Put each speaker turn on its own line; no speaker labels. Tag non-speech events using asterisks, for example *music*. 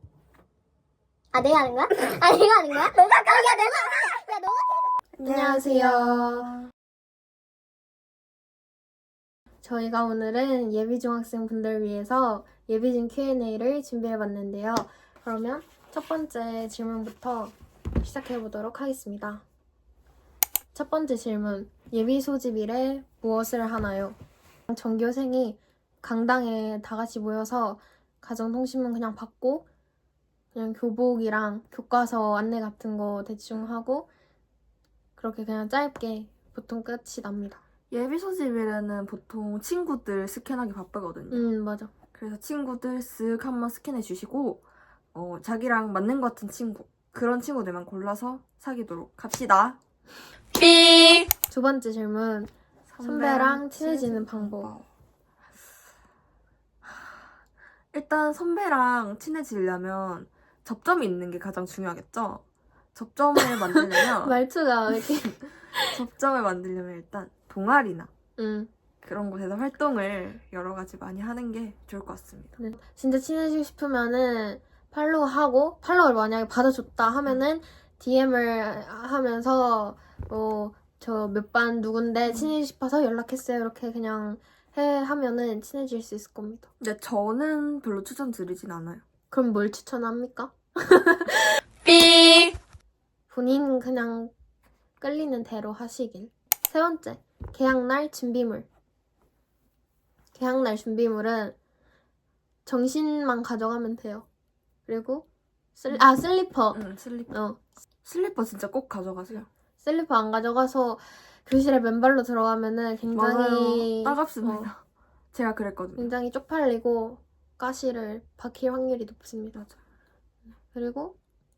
아 내가 하는 거야? 아 내가 하는 거야? 너가 야 내가 야 너가
안녕하세요. 저희가 오늘은 예비 중학생 분들 위해서 예비진 Q&A를 준비해 봤는데요. 그러면 첫 번째 질문부터 시작해 보도록 하겠습니다. 첫 번째 질문. 예비 소집 일에 무엇을 하나요? 전교생이 강당에 다 같이 모여서 가정통신문 그냥 받고 그냥 교복이랑 교과서 안내 같은 거 대충 하고 그렇게 그냥 짧게 보통 끝이 납니다.
예비 소집일에는 보통 친구들 스캔하기 바쁘거든요.
음 맞아.
그래서 친구들 쓱 한번 스캔해 주시고 어, 자기랑 맞는 것 같은 친구 그런 친구들만 골라서 사귀도록 합시다.
두 번째 질문. 선배랑 친해지는 방법.
일단 선배랑 친해지려면 접점이 있는 게 가장 중요하겠죠. 접점을 *laughs* 만들려면
말투가 왜 이렇게 *laughs*
접점을 만들려면 일단 동아리나
음
그런 곳에서 활동을 여러 가지 많이 하는 게 좋을 것 같습니다.
네. 진짜 친해지고 싶으면은 팔로우 하고 팔로우를 만약에 받아줬다 하면은 DM을 하면서 뭐 저 몇 반 누군데 친해지고 싶어서 연락했어요 이렇게 그냥 해 하면은 친해질 수 있을 겁니다.
근데 저는 별로 추천드리진 않아요.
그럼 뭘 추천합니까? 본인 그냥 끌리는 대로 하시길. 세 번째, 개학날 준비물. 개학날 준비물은 정신만 가져가면 돼요. 그리고 슬, 아 슬리퍼.
응, 슬리퍼.
어,
슬리퍼 진짜 꼭 가져가세요.
슬리퍼 안 가져가서 교실에 맨발로 들어가면은 굉장히
맞아요. 따갑습니다. 제가 그랬거든요.
굉장히 쪽팔리고 가시를 박힐 확률이 높습니다.
맞아.
그리고